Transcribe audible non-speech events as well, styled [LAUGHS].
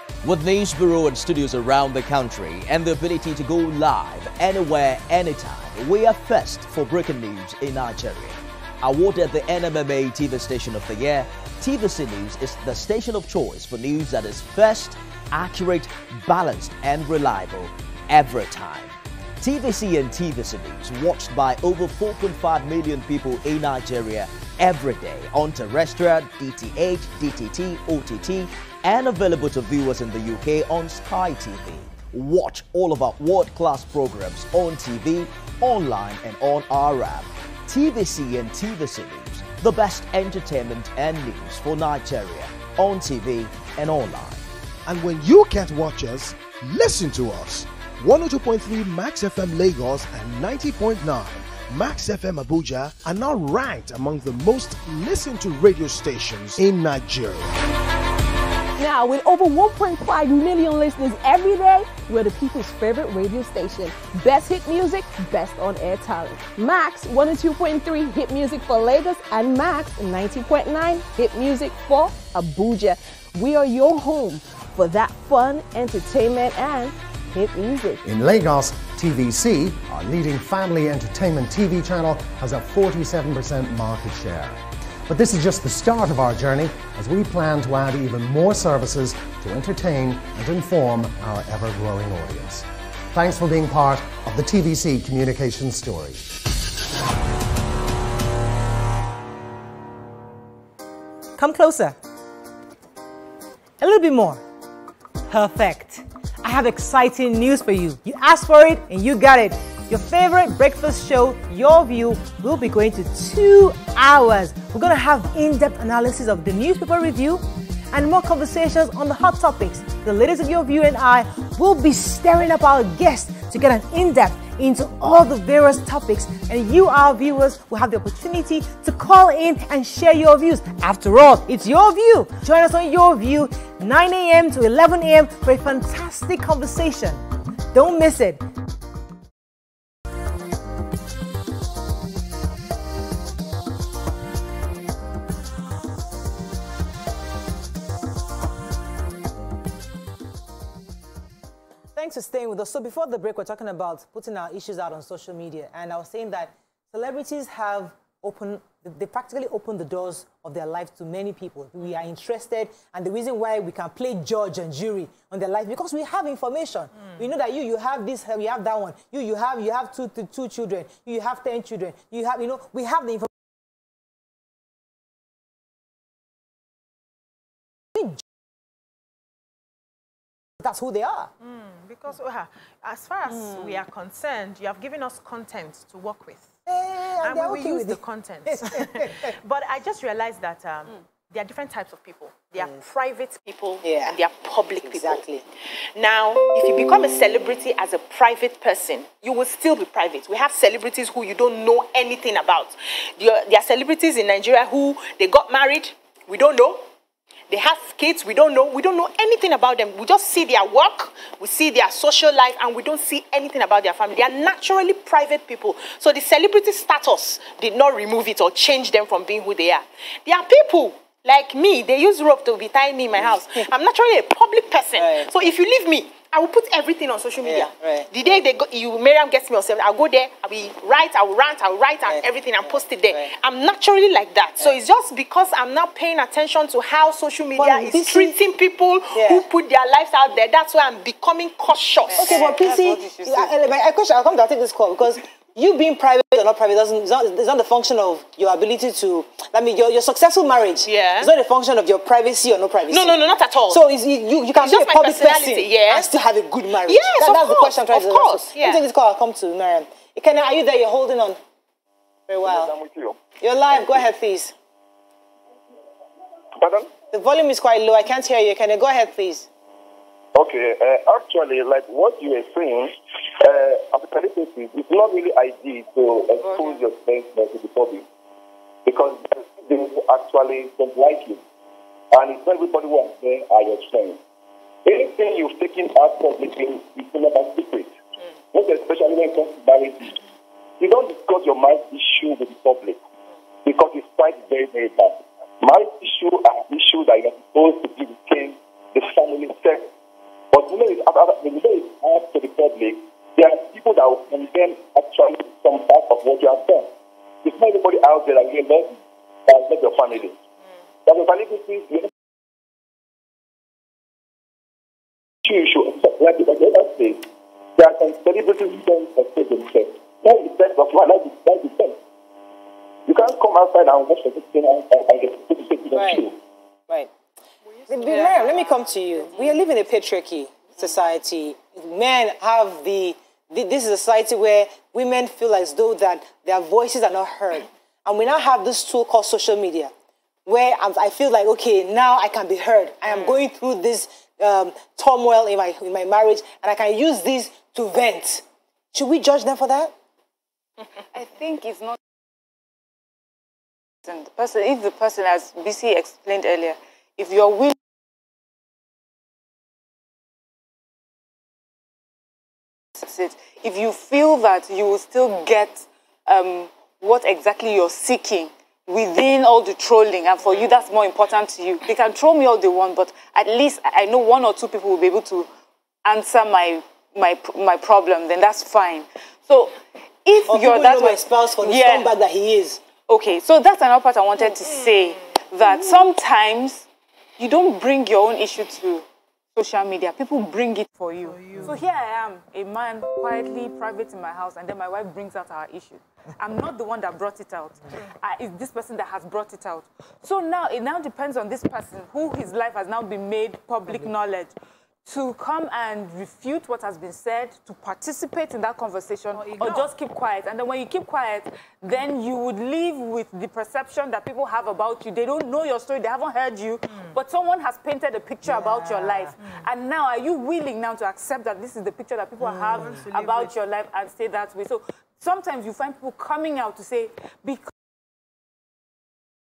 With news bureau and studios around the country and the ability to go live anywhere, anytime, we are first for breaking news in Nigeria. Awarded the NMMA TV Station of the Year, TVC News is the station of choice for news that is first, accurate, balanced and reliable every time. TVC and TVC News watched by over 4.5 million people in Nigeria every day on terrestrial, DTH, DTT, OTT, and available to viewers in the UK on Sky TV. Watch all of our world-class programs on TV, online, and on our app. TVC and TVC News, the best entertainment and news for Nigeria on TV and online. And when you can't watch us, listen to us. 102.3 Max FM Lagos and 90.9 Max FM Abuja are now ranked among the most listened to radio stations in Nigeria. Now, with over 1.5 million listeners every day, we're the people's favorite radio station. Best hit music, best on air talent. Max 102.3 hit music for Lagos and Max 90.9 hit music for Abuja. We are your home for that fun, entertainment, and hit music. In Lagos, TVC, our leading family entertainment TV channel, has a 47% market share. But this is just the start of our journey as we plan to add even more services to entertain and inform our ever growing audience. Thanks for being part of the TVC communication story. Come closer. A little bit more. Perfect. I have exciting news for you. You asked for it and you got it. Your favorite breakfast show, Your View, will be going to two hours. We're going to have in depth analysis of the newspaper review and more conversations on the hot topics. The ladies of Your View and I will be stirring up our guests to get an in depth into all the various topics, and you, our viewers, will have the opportunity to call in and share your views. After all, it's your view. Join us on Your View, 9 a.m. to 11 a.m. for a fantastic conversation. Don't miss it. Thanks for staying with us. So before the break, we're talking about putting our issues out on social media, and I was saying that celebrities have opened, they practically opened the doors of their life to many people. We are interested, and the reason why we can play judge and jury on their life because we have information. Mm. We know that you, you have this, you have that one. You, you have, you have two, two children. You, you have ten children. You have, you know, we have the information. That's who they are. Mm because uh, as far as mm. we are concerned, you have given us content to work with. Hey, and, and we okay use the content. [LAUGHS] but I just realized that um, mm. there are different types of people. There are private people yeah. and there are public exactly. people. Exactly. Now, if you become a celebrity as a private person, you will still be private. We have celebrities who you don't know anything about. There are celebrities in Nigeria who they got married, we don't know. They have kids, we don't know. We don't know anything about them. We just see their work, we see their social life, and we don't see anything about their family. They are naturally private people. So the celebrity status did not remove it or change them from being who they are. They are people like me. They use rope to be tying me in my mm. house. I'm naturally a public person. [LAUGHS] So if you leave me, I will put everything on social media. Yeah, right. The day they go, you, Miriam gets me on seven, I'll go there, I'll be write, I'll rant, I'll write and right. everything and post it there. Right. I'm naturally like that. So it's just because I'm not paying attention to how social media well, is treating people yeah. who put their lives out there. That's why I'm becoming cautious. Okay, but PC, I, I, question, I'll come to take this call because you being private or not private doesn't it's not, it's not the function of your ability to I mean your, your successful marriage yeah. it's not a function of your privacy or no privacy. No no no not at all. So you you, you can it's be a public person yeah. and still have a good marriage. Yes that, of that's course, the question I'm trying of to course answer. yeah take this call? I'll come to Mariam. Ikenna, are you there? You're holding on. Very well. Yes, I'm with you. You're live. Go ahead please. Pardon? The volume is quite low. I can't hear you Ikenna, go ahead please Okay, uh, actually, like what you are saying, uh, as a celebrity, it's not really ideal to expose yourself to the public because they actually don't like you. And it's not everybody who are there are your friends. Anything you've taken out publicly is never secret. Mm. Most especially when it comes to marriage. You don't discuss your marriage issue with the public because it's quite very, very bad. Marriage issue are issues that you're supposed to be within the family setting. But when it, when it is asked to the public, there are people that will condemn actually some part of what you have done. It's not everybody out there that will love that love your family. Mm. But the family you know, issue, like, the other say, there are some celebrities who don't accept themselves. That's the best of life, that's the, that's the best. You can't come outside and watch the thing and, and get to say right. Right. Yeah. let me come to you. We are living in a patriarchy society. Men have the, this is a society where women feel as though that their voices are not heard. And we now have this tool called social media, where i feel like, okay, now I can be heard. I am going through this um, turmoil in my, in my marriage, and I can use this to vent. Should we judge them for that? [LAUGHS] I think it's not. The person, if the person, as BC explained earlier, if you're willing it, if you feel that you will still get um, what exactly you're seeking within all the trolling, and for you, that's more important to you. They can troll me all they want, but at least I know one or two people will be able to answer my my my problem. Then that's fine. So if Or you're that my spouse for the yeah. scumbag that he is. Okay, so that's another part I wanted to say that sometimes you don't bring your own issue to social media. People bring it for you. So here I am, a man quietly private in my house, and then my wife brings out our issue. I'm not the one that brought it out. Uh, it's this person that has brought it out. So now it now depends on this person who his life has now been made public knowledge to come and refute what has been said, to participate in that conversation, or, just keep quiet. And then when you keep quiet, then you would leave with the perception that people have about you. They don't know your story, they haven't heard you, hmm. but someone has painted a picture about your life. Hmm. And now, are you willing now to accept that this is the picture that people hmm. have about with. your life and stay that way? So sometimes you find people coming out to say, because